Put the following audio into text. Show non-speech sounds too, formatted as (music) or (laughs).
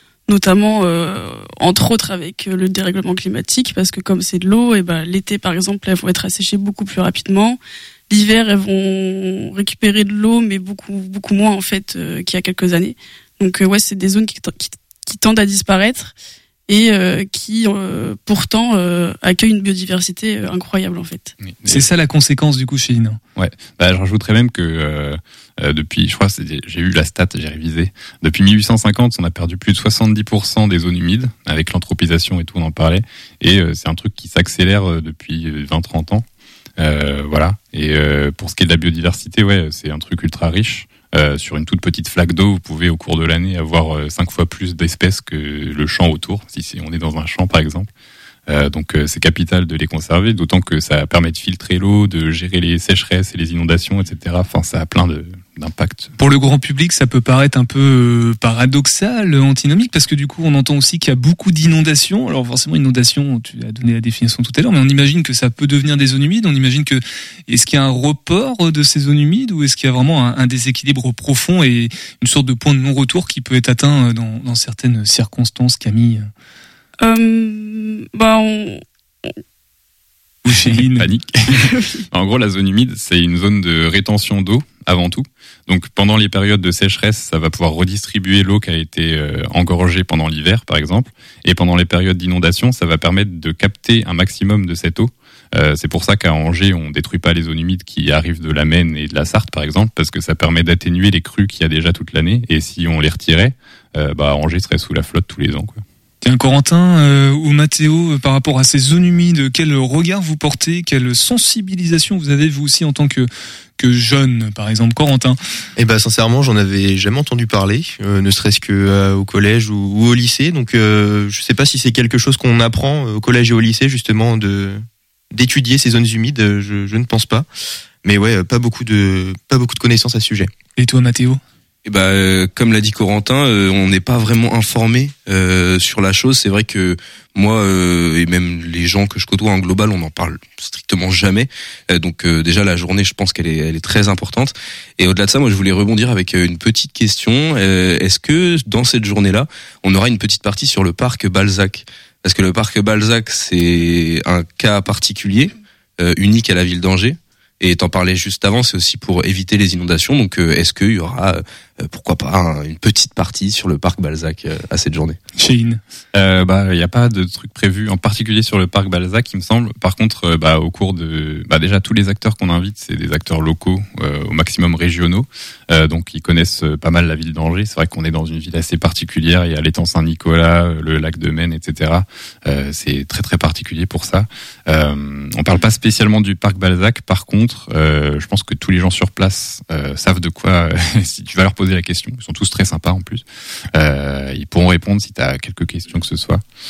notamment entre autres avec le dérèglement climatique, parce que comme c'est de l'eau, et ben l'été par exemple, elles vont être asséchées beaucoup plus rapidement. L'hiver, elles vont récupérer de l'eau, mais beaucoup beaucoup moins en fait qu'il y a quelques années. Donc ouais, c'est des zones qui tendent à disparaître et euh, qui euh, pourtant euh, accueille une biodiversité incroyable en fait. C'est ça la conséquence du coup chez Lina? Ouais, bah, je rajouterais même que depuis, je crois, j'ai eu la stat, j'ai révisé. Depuis 1850, on a perdu plus de 70% des zones humides avec l'anthropisation et tout, on en parlait. Et c'est un truc qui s'accélère depuis 20-30 ans. voilà. Et pour ce qui est de la biodiversité, ouais, c'est un truc ultra riche. Euh, sur une toute petite flaque d'eau, vous pouvez au cours de l'année avoir euh, cinq fois plus d'espèces que le champ autour, si on est dans un champ par exemple. Euh, donc c'est capital de les conserver, d'autant que ça permet de filtrer l'eau, de gérer les sécheresses et les inondations, etc. Enfin, ça a plein de, d'impact. Pour le grand public, ça peut paraître un peu euh, paradoxal, antinomique, parce que du coup, on entend aussi qu'il y a beaucoup d'inondations. Alors forcément, inondations, tu as donné la définition tout à l'heure, mais on imagine que ça peut devenir des zones humides. On imagine que est-ce qu'il y a un report de ces zones humides ou est-ce qu'il y a vraiment un, déséquilibre profond et une sorte de point de non-retour qui peut être atteint euh, dans, dans certaines circonstances, Camille? Euh, bah on, (laughs) Panique. (laughs) en gros, la zone humide, c'est une zone de rétention d'eau avant tout. Donc pendant les périodes de sécheresse, ça va pouvoir redistribuer l'eau qui a été euh, engorgée pendant l'hiver, par exemple. Et pendant les périodes d'inondation, ça va permettre de capter un maximum de cette eau. Euh, c'est pour ça qu'à Angers, on détruit pas les zones humides qui arrivent de la Maine et de la Sarthe, par exemple, parce que ça permet d'atténuer les crues qu'il y a déjà toute l'année. Et si on les retirait, euh, bah Angers serait sous la flotte tous les ans. Quoi. Tiens, Corentin euh, ou Mathéo, euh, par rapport à ces zones humides, quel regard vous portez, quelle sensibilisation vous avez vous aussi en tant que que jeune, par exemple, Corentin? Eh ben, sincèrement, j'en avais jamais entendu parler, euh, ne serait-ce que au collège ou, au lycée. Donc, je sais pas si c'est quelque chose qu'on apprend au collège et au lycée, justement, de d'étudier ces zones humides. Je, je ne pense pas. Mais ouais, pas beaucoup de pas beaucoup de connaissances à ce sujet. Et toi, Mathéo et bah, euh, comme l'a dit Corentin, euh, on n'est pas vraiment informé euh, sur la chose. C'est vrai que moi et même les gens que je côtoie en global, on n'en parle strictement jamais. donc déjà la journée, je pense qu'elle est, elle est très importante. Et au-delà de ça, moi je voulais rebondir avec une petite question. Est-ce que dans cette journée-là, on aura une petite partie sur le parc Balzac? Parce que le parc Balzac, c'est un cas particulier, unique à la ville d'Angers. Et t'en parlais juste avant, c'est aussi pour éviter les inondations. Donc, est-ce qu'il y aura euh, pourquoi pas une petite partie sur le parc Balzac euh, à cette journée. Chine. Euh, bah il n'y a pas de truc prévu en particulier sur le parc Balzac, il me semble. Par contre, bah au cours de, bah déjà tous les acteurs qu'on invite, c'est des acteurs locaux, au maximum régionaux, donc ils connaissent pas mal la ville d'Angers. C'est vrai qu'on est dans une ville assez particulière. Il y a l'étang Saint-Nicolas, le lac de Maine, etc. c'est très très particulier pour ça. on parle pas spécialement du parc Balzac. Par contre, je pense que tous les gens sur place savent de quoi (laughs) si tu vas leur poser la question. Ils sont tous très sympas en plus. Euh, ils pourront répondre si tu as quelques questions que ce soit.